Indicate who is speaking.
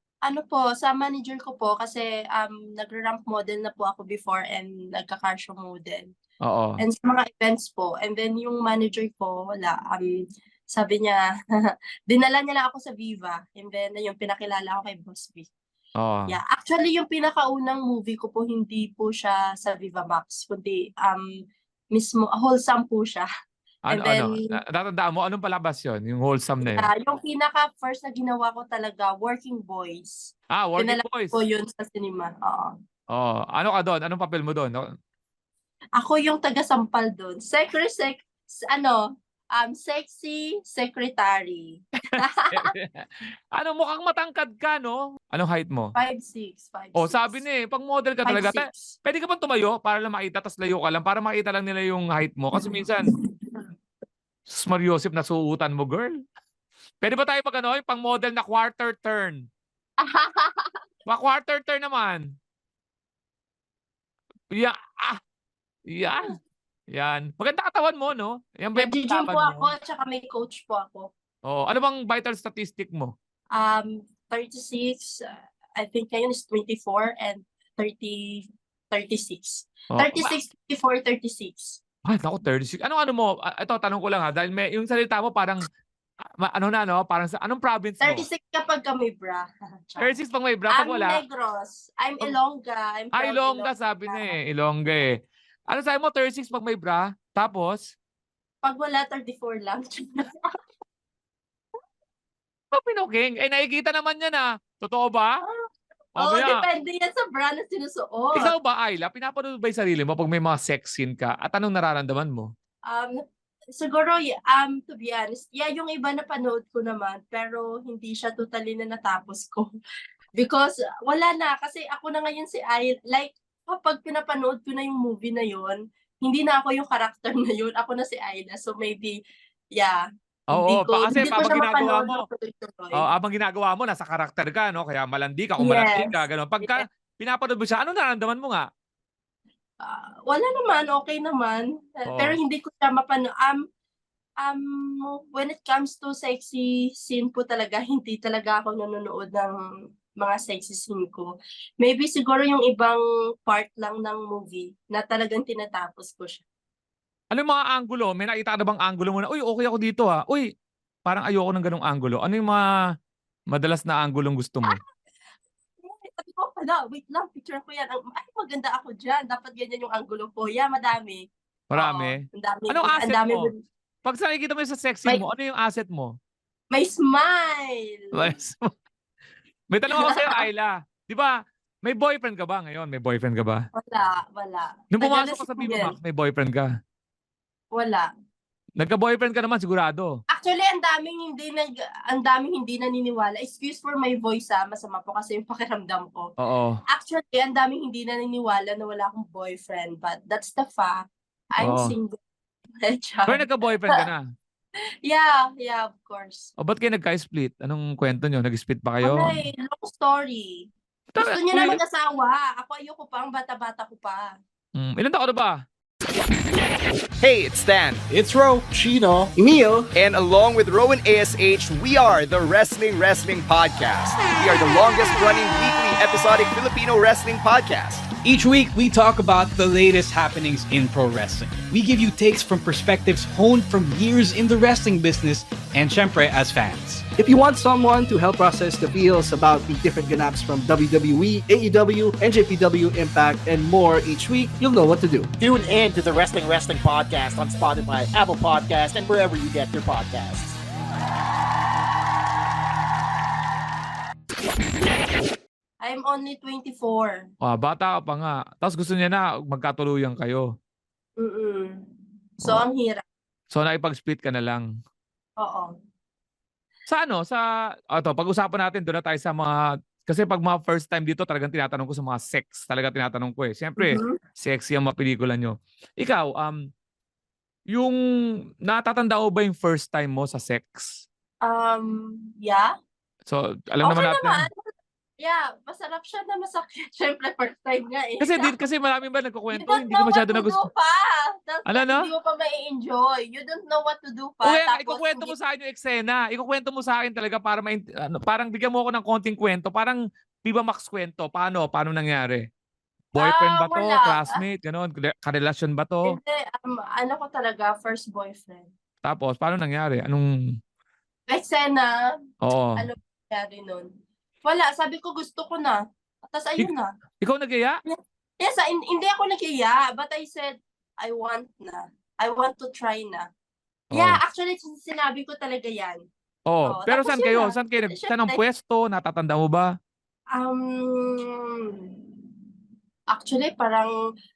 Speaker 1: ano po, sa manager ko po, kasi um, nag-ramp model na po ako before and nagka-car show model.
Speaker 2: Oo.
Speaker 1: And sa mga events po, and then yung manager ko, wala, um, sabi niya, dinala niya lang ako sa Viva, and then yung pinakilala ko kay Boss B.
Speaker 2: Oo.
Speaker 1: Yeah, actually yung pinakaunang movie ko po, hindi po siya sa Viva Max, kundi um, mismo, wholesome po siya.
Speaker 2: Ano,
Speaker 1: and then-
Speaker 2: ano? Na- Natatandaan mo anong palabas 'yon? Yung wholesome na 'yun.
Speaker 1: Ah, yung pinaka-first na ginawa ko talaga, Working Boys.
Speaker 2: Ah, Working
Speaker 1: Pinalabas
Speaker 2: Boys.
Speaker 1: po yun sa cinema. Oo.
Speaker 2: Oo. Ano ka doon? Anong papel mo doon?
Speaker 1: Ako yung taga-sampal doon. Secretary, sec, ano, um, sexy secretary.
Speaker 2: ano mukhang matangkad ka, no? Anong height mo?
Speaker 1: 5'6", 5'6".
Speaker 2: Oh, sabi ni, pang model ka talaga. Ta-
Speaker 1: 5'6".
Speaker 2: Pwede ka bang tumayo para lang makita, tas layo ka lang, para makita lang nila yung height mo. Kasi minsan, sus Mariosip, nasuutan mo, girl. Pwede ba tayo pag ano, yung pang model na quarter turn? Pa quarter turn naman. Yeah, ah, yan. Yan. Maganda katawan mo, no? Yan ba yung
Speaker 1: Nag-gym po
Speaker 2: mo?
Speaker 1: ako, tsaka may coach po ako.
Speaker 2: Oh, ano bang vital statistic mo?
Speaker 1: Um, 36, uh, I think ngayon is 24 and 30, 36.
Speaker 2: Oh,
Speaker 1: 36, 24, 36.
Speaker 2: Ah, naku, 36. Ano ano mo? Ah, Ito, tanong ko lang ha. Dahil may, yung salita mo parang, ah, ma- ano na, no? Parang sa, anong province mo?
Speaker 1: 36 kapag kami bra.
Speaker 2: 36 pang may bra, pag
Speaker 1: I'm
Speaker 2: wala.
Speaker 1: Negros. I'm
Speaker 2: Pag-
Speaker 1: Ilongga. I'm
Speaker 2: Ah,
Speaker 1: from
Speaker 2: Ilongga sabi na eh. Ilongga eh. Ano sabi mo, 36 pag may bra? Tapos,
Speaker 1: Pag wala, 34 lang.
Speaker 2: oh, pinuking. Eh, nakikita naman yan ah. Totoo ba?
Speaker 1: Oo,
Speaker 2: Mamaya.
Speaker 1: depende yan sa bra na sinusuot.
Speaker 2: Ikaw ba, Ayla? Pinapanood ba yung sarili mo pag may mga sex scene ka? At anong nararamdaman mo?
Speaker 1: Um, siguro, um, to be honest, yeah, yung iba na panood ko naman, pero hindi siya totally na natapos ko. Because wala na, kasi ako na ngayon si Ay, like, kapag pinapanood ko na yung movie na yon hindi na ako yung karakter na yun, ako na si Ayla. So maybe, yeah.
Speaker 2: Oo,
Speaker 1: hindi ko,
Speaker 2: pa, kasi
Speaker 1: hindi ko siya
Speaker 2: ginagawa
Speaker 1: mapanood
Speaker 2: mo, oh, habang ginagawa mo, nasa karakter ka, no? Kaya malandi ka, kung malandi
Speaker 1: Yes.
Speaker 2: ka, gano'n. Pagka pinapanood mo siya, anong nararamdaman mo nga?
Speaker 1: Ah, wala naman, okay naman.
Speaker 2: Oo.
Speaker 1: Pero hindi ko siya mapano. Um, um, when it comes to sexy scene po talaga, hindi talaga ako nanonood ng mga sexy scene ko. Maybe siguro yung ibang part lang ng movie na talagang tinatapos ko siya.
Speaker 2: Ano yung mga angulo? May nakita na bang angulo mo na, uy, okay ako dito ha. Uy, parang ayoko ng ganong angulo. Ano yung mga madalas na angulong gusto mo?
Speaker 1: Sabi ko pala, wait lang, picture ko yan. Ang- Ay, maganda ako dyan. Dapat ganyan yung angulo ko. Yeah, madami.
Speaker 2: Marami.
Speaker 1: Oo, ang dami.
Speaker 2: Anong
Speaker 1: ang
Speaker 2: asset
Speaker 1: dami
Speaker 2: mo? Pag sa nakikita mo yung sa sexy
Speaker 1: May-
Speaker 2: mo, ano yung asset mo?
Speaker 1: May smile.
Speaker 2: Nice. May tanong ako sa'yo, Ayla. Di ba, may boyfriend ka ba ngayon? May boyfriend ka ba?
Speaker 1: Wala, wala.
Speaker 2: Nung
Speaker 1: Tagal
Speaker 2: pumasok ka sa
Speaker 1: single.
Speaker 2: Viva Max, may boyfriend ka.
Speaker 1: Wala.
Speaker 2: Nagka-boyfriend ka naman sigurado.
Speaker 1: Actually, ang daming hindi nag ang daming hindi naniniwala. Excuse for my voice ah, masama po kasi yung pakiramdam ko.
Speaker 2: Oo.
Speaker 1: Actually, ang daming hindi naniniwala na wala akong boyfriend, but that's the fact. I'm
Speaker 2: Oo.
Speaker 1: single.
Speaker 2: Pero nagka-boyfriend ka na.
Speaker 1: yeah, yeah, of course.
Speaker 2: O ba't kayo nagka-split? Anong kwento nyo? Nag-split pa kayo?
Speaker 1: Okay, long story. Gusto niyo na mag-asawa. Ako ayoko pa, ang bata-bata ko pa.
Speaker 2: Mm, ilan taon na ba?
Speaker 3: Hey, it's Stan.
Speaker 4: It's Ro.
Speaker 5: Chino,
Speaker 4: Emil.
Speaker 3: And along with Rowan ASH, we are the Wrestling Wrestling Podcast. We are the longest running weekly episodic Filipino wrestling podcast.
Speaker 4: Each week, we talk about the latest happenings in pro wrestling. We give you takes from perspectives honed from years in the wrestling business and syempre as fans.
Speaker 5: if you want someone to help process the feels about the different ganaps from WWE, AEW, NJPW, Impact, and more each week, you'll know what to do.
Speaker 6: Tune in to the Wrestling Wrestling Podcast on Spotify, Apple Podcast, and wherever you get your podcasts.
Speaker 1: I'm only 24.
Speaker 2: Ah, bata ka pa nga. Tapos gusto niya na magkatuluyan kayo.
Speaker 1: Mm-mm. So,
Speaker 2: Oo.
Speaker 1: ang hirap.
Speaker 2: So nakipag-split ka na lang.
Speaker 1: Oo.
Speaker 2: Sa ano? Sa, ito, pag-usapan natin, doon na tayo sa mga, kasi pag mga first time dito, talagang tinatanong ko sa mga sex. Talaga tinatanong ko eh. Siyempre,
Speaker 1: Mhm.
Speaker 2: sexy ang mga pelikula nyo. Ikaw, um, yung natatanda mo ba yung first time mo sa sex?
Speaker 1: Um, yeah.
Speaker 2: So, alam
Speaker 1: okay
Speaker 2: naman natin.
Speaker 1: naman. Yeah, masarap siya na masakit. Siyempre, first time nga eh.
Speaker 2: Kasi din kasi marami ba nagkukwento, hindi ko masyado
Speaker 1: what to
Speaker 2: nagustuhan.
Speaker 1: do pa. Tapos
Speaker 2: Ano, no?
Speaker 1: Hindi mo pa mai-enjoy. You don't know what to do pa.
Speaker 2: O kaya nga,
Speaker 1: Tapos,
Speaker 2: ikukwento mo sa akin yung eksena. Ikukwento mo sa akin talaga para main, ano, parang bigyan mo ako ng konting kwento. Parang Viva Max kwento. Paano? Paano nangyari? Boyfriend
Speaker 1: Ah,
Speaker 2: ba to?
Speaker 1: wala.
Speaker 2: Classmate? Ganon? Kare- Karelasyon ba to?
Speaker 1: Hindi, um, ano ko talaga, first boyfriend.
Speaker 2: Tapos, paano nangyari? Anong...
Speaker 1: Eksena,
Speaker 2: Oo.
Speaker 1: Ano? nangyari nun. Wala, sabi ko gusto ko na. Tapos ayun na.
Speaker 2: Ikaw nagaya?
Speaker 1: Yes, ah, hin- hindi ako nakiya, but I said, I want na. I want to try na. Yeah,
Speaker 2: Oo.
Speaker 1: actually, sin- sinabi ko talaga yan.
Speaker 2: Oo.
Speaker 1: Oo,
Speaker 2: Pero
Speaker 1: tapos
Speaker 2: saan
Speaker 1: yun
Speaker 2: kayo?
Speaker 1: na.
Speaker 2: Saan kayo? nag- Saan ang
Speaker 1: Siyempre.
Speaker 2: pwesto? Natatanda mo ba?
Speaker 1: Um, actually, parang